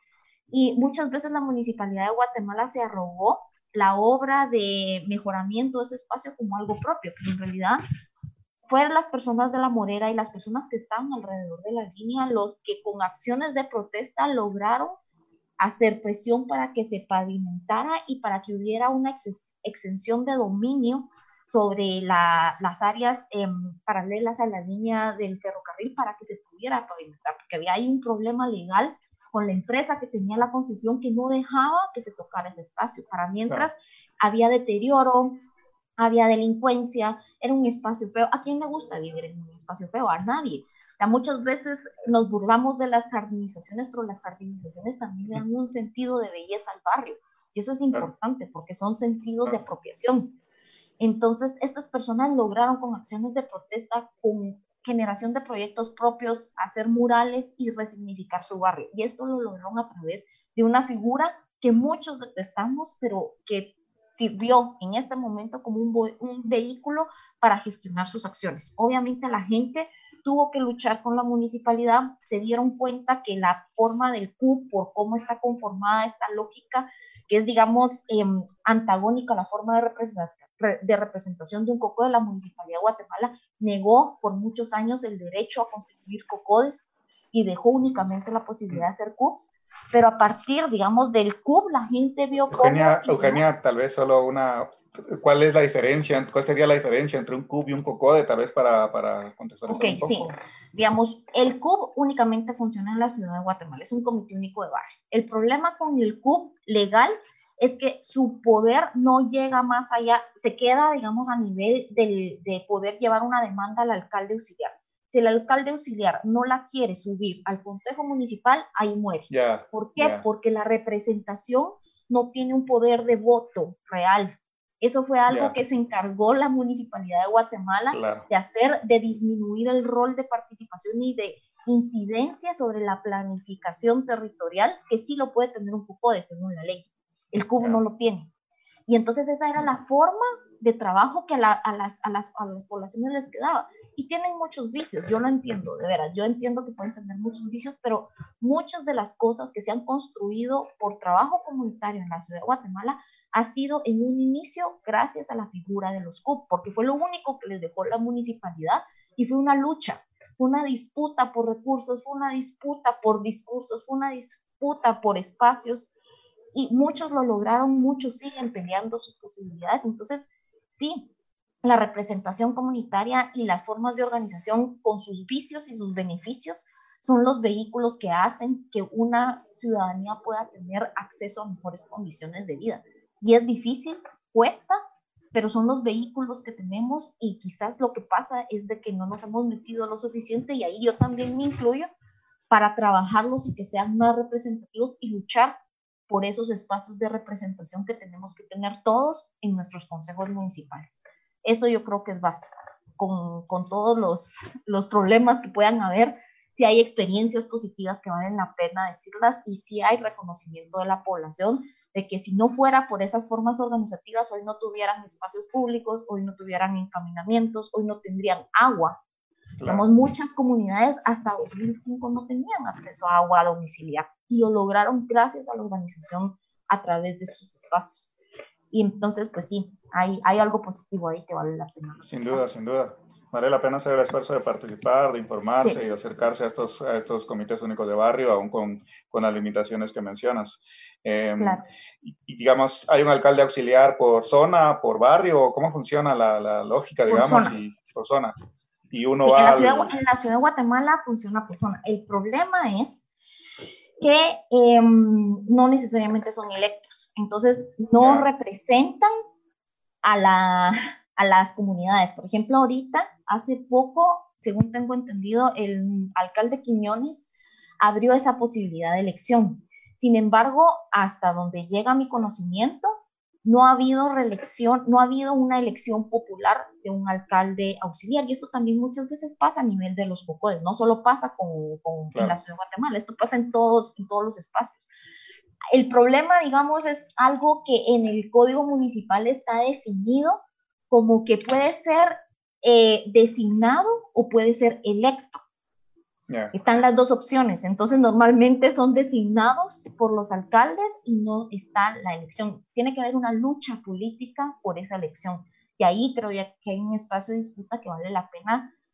y muchas veces la municipalidad de Guatemala se arrogó la obra de mejoramiento de ese espacio como algo propio, pero en realidad fueron las personas de la Morera y las personas que estaban alrededor de la línea los que con acciones de protesta lograron hacer presión para que se pavimentara y para que hubiera una exención de dominio sobre las áreas em, paralelas a la línea del ferrocarril para que se pudiera pavimentar, porque había ahí un problema legal con la empresa que tenía la concesión que no dejaba que se tocara ese espacio. Para mientras había deterioro, había delincuencia, era un espacio feo. ¿A quién le gusta vivir en un espacio feo? A nadie. O sea, muchas veces nos burlamos de las jardinizaciones, pero las jardinizaciones también dan un sentido de belleza al barrio. Y eso es importante porque son sentidos de apropiación. Entonces, estas personas lograron con acciones de protesta, con generación de proyectos propios, hacer murales y resignificar su barrio. Y esto lo lograron a través de una figura que muchos detestamos, pero que sirvió en este momento como un, vehículo para gestionar sus acciones. Obviamente la gente tuvo que luchar con la municipalidad, se dieron cuenta que la forma del CUP, por cómo está conformada esta lógica, que es, digamos, eh, antagónica a la forma de de representación de un COCO de la Municipalidad de Guatemala negó por muchos años el derecho a constituir COCODES y dejó únicamente la posibilidad de hacer CUBs, pero a partir, digamos, del CUB la gente vio Eugenia, Eugenia, tal vez solo una, ¿cuál es la diferencia, cuál sería la diferencia entre un CUB y un COCODE, tal vez para, para contestar Ok, sí, digamos, el CUB únicamente funciona en la ciudad de Guatemala, es un comité único de barrio. El problema con el CUB legal es que su poder no llega más allá, se queda, digamos, a nivel de poder llevar una demanda al alcalde auxiliar. Si el alcalde auxiliar no la quiere subir al consejo municipal, ahí muere. ¿Por qué? Porque la representación no tiene un poder de voto real. Eso fue algo que se encargó la municipalidad de Guatemala de hacer, de disminuir el rol de participación y de incidencia sobre la planificación territorial, que sí lo puede tener un poco de según la ley. El cubo no lo tiene. Y entonces esa era la forma de trabajo que a, las, a, las, a las poblaciones les quedaba. Y tienen muchos vicios, yo lo entiendo, de veras, yo entiendo que pueden tener muchos vicios, pero muchas de las cosas que se han construido por trabajo comunitario en la ciudad de Guatemala ha sido en un inicio gracias a la figura de los CUP, porque fue lo único que les dejó la municipalidad y fue una lucha, fue una disputa por recursos, fue una disputa por discursos, fue una disputa por espacios y muchos lo lograron, muchos siguen peleando sus posibilidades. Entonces, sí, la representación comunitaria y las formas de organización con sus vicios y sus beneficios son los vehículos que hacen que una ciudadanía pueda tener acceso a mejores condiciones de vida. Y es difícil, cuesta, pero son los vehículos que tenemos y quizás lo que pasa es de que no nos hemos metido lo suficiente y ahí yo también me incluyo para trabajarlos y que sean más representativos y luchar por esos espacios de representación que tenemos que tener todos en nuestros consejos municipales. Eso yo creo que es básico, con, con todos los, los problemas que puedan haber, si hay experiencias positivas que valen la pena decirlas y si hay reconocimiento de la población de que si no fuera por esas formas organizativas, hoy no tuvieran espacios públicos, hoy no tuvieran encaminamientos, hoy no tendrían agua. Claro. muchas comunidades hasta 2005 no tenían acceso a agua domiciliar y lo lograron gracias a la organización a través de estos espacios. Y entonces, pues sí, hay, hay algo positivo ahí que vale la pena. Sin duda, sin duda. Vale la pena hacer el esfuerzo de participar, de informarse y acercarse a estos, a estos comités únicos de barrio, aún con, con las limitaciones que mencionas. Eh, claro. y, digamos, ¿hay un alcalde auxiliar por zona, por barrio? ¿Cómo funciona la, la lógica, digamos, por zona? Y, por zona? Y uno sí, va en, la al... ciudad, en la ciudad de Guatemala funciona por zona. El problema es que eh, no necesariamente son electos. Entonces, no representan a, la, a las comunidades. Por ejemplo, ahorita, hace poco, según tengo entendido, el alcalde Quiñones abrió esa posibilidad de elección. Sin embargo, hasta donde llega mi conocimiento, no ha habido reelección, no ha habido una elección popular de un alcalde auxiliar. Y esto también muchas veces pasa a nivel de los COCODES, no solo pasa con, con claro. en la ciudad de Guatemala, esto pasa en todos, en todos los espacios. El problema, digamos, es algo que en el código municipal está definido como que puede ser eh, designado o puede ser electo. Yeah. Están las dos opciones, entonces normalmente son designados por los alcaldes y no está la elección. Tiene que haber una lucha política por esa elección. Y ahí creo ya que hay un espacio de disputa que vale la pena